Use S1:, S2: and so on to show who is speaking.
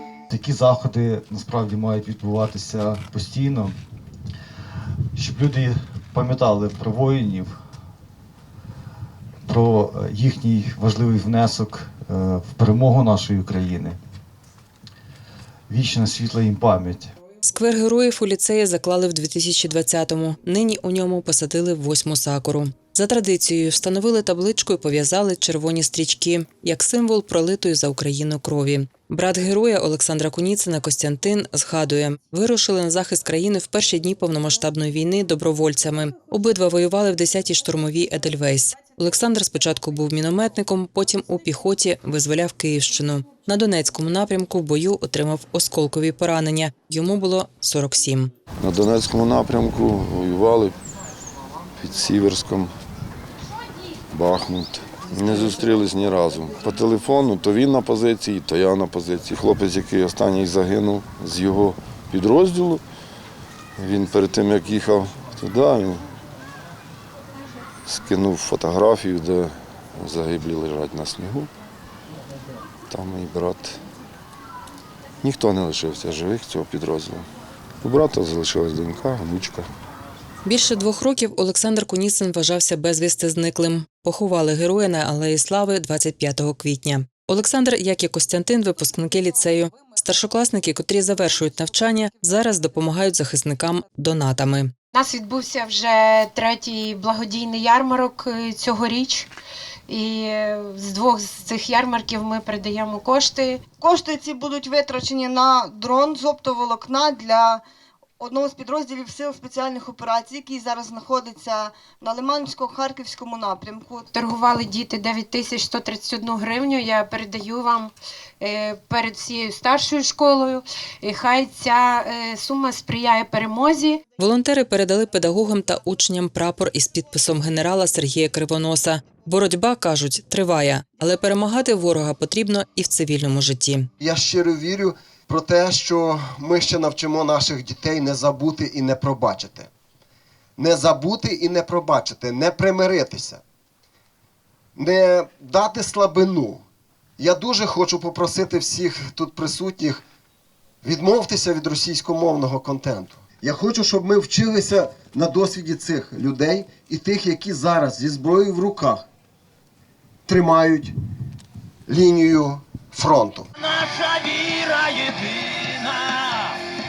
S1: Такі заходи насправді мають відбуватися постійно, щоб люди пам'ятали про воїнів, про їхній важливий внесок в перемогу нашої України. Вічна світла їм пам'ять.
S2: Сквер героїв у ліцеї заклали в 2020-му. Нині у ньому посадили восьму сакуру. За традицією встановили табличку і пов'язали червоні стрічки як символ пролитої за Україну крові. Брат героя Олександра Куніцина Костянтин згадує, вирушили на захист країни в перші дні повномасштабної війни добровольцями. Обидва воювали в 10-й штурмовій Едельвейс. Олександр спочатку був мінометником, потім у піхоті визволяв Київщину. На Донецькому напрямку в бою отримав осколкові поранення. Йому було 47.
S3: На Донецькому напрямку воювали під Сіверськом, Бахмут. Не зустрілись ні разу. По телефону то він на позиції, то я на позиції. Хлопець, який останній загинув з його підрозділу, він перед тим, як їхав туди, скинув фотографію, де загиблі лежать на снігу. Там мій брат. Ніхто не лишився живих цього підрозділу. У брата залишилась донька, внучка.
S2: Більше двох років Олександр Куніцин вважався безвісти зниклим. Поховали героя на Алеї Слави 25 квітня. Олександр, як і Костянтин, випускники ліцею. Старшокласники, котрі завершують навчання, зараз допомагають захисникам донатами.
S4: У нас відбувся вже третій благодійний ярмарок е, цьогоріч. І е, з двох з цих ярмарків ми передаємо кошти.
S5: Кошти ці будуть витрачені на дрон з оптоволокна для одного з підрозділів сил спеціальних операцій, який зараз знаходиться на Лимансько-Харківському напрямку.
S4: Торгували діти 9131 гривню. Я передаю вам е, перед всією старшою школою. І хай ця е, сума сприяє перемозі.
S2: Волонтери передали педагогам та учням прапор із підписом генерала Сергія Кривоноса. Боротьба кажуть, триває, але перемагати ворога потрібно і в цивільному житті.
S6: Я щиро вірю про те, що ми ще навчимо наших дітей не забути і не пробачити. Не забути і не пробачити, не примиритися, не дати слабину. Я дуже хочу попросити всіх тут присутніх відмовтеся від російськомовного контенту. Я хочу, щоб ми вчилися на досвіді цих людей і тих, які зараз зі зброєю в руках тримають лінію фронту.
S7: Наша віра єдина,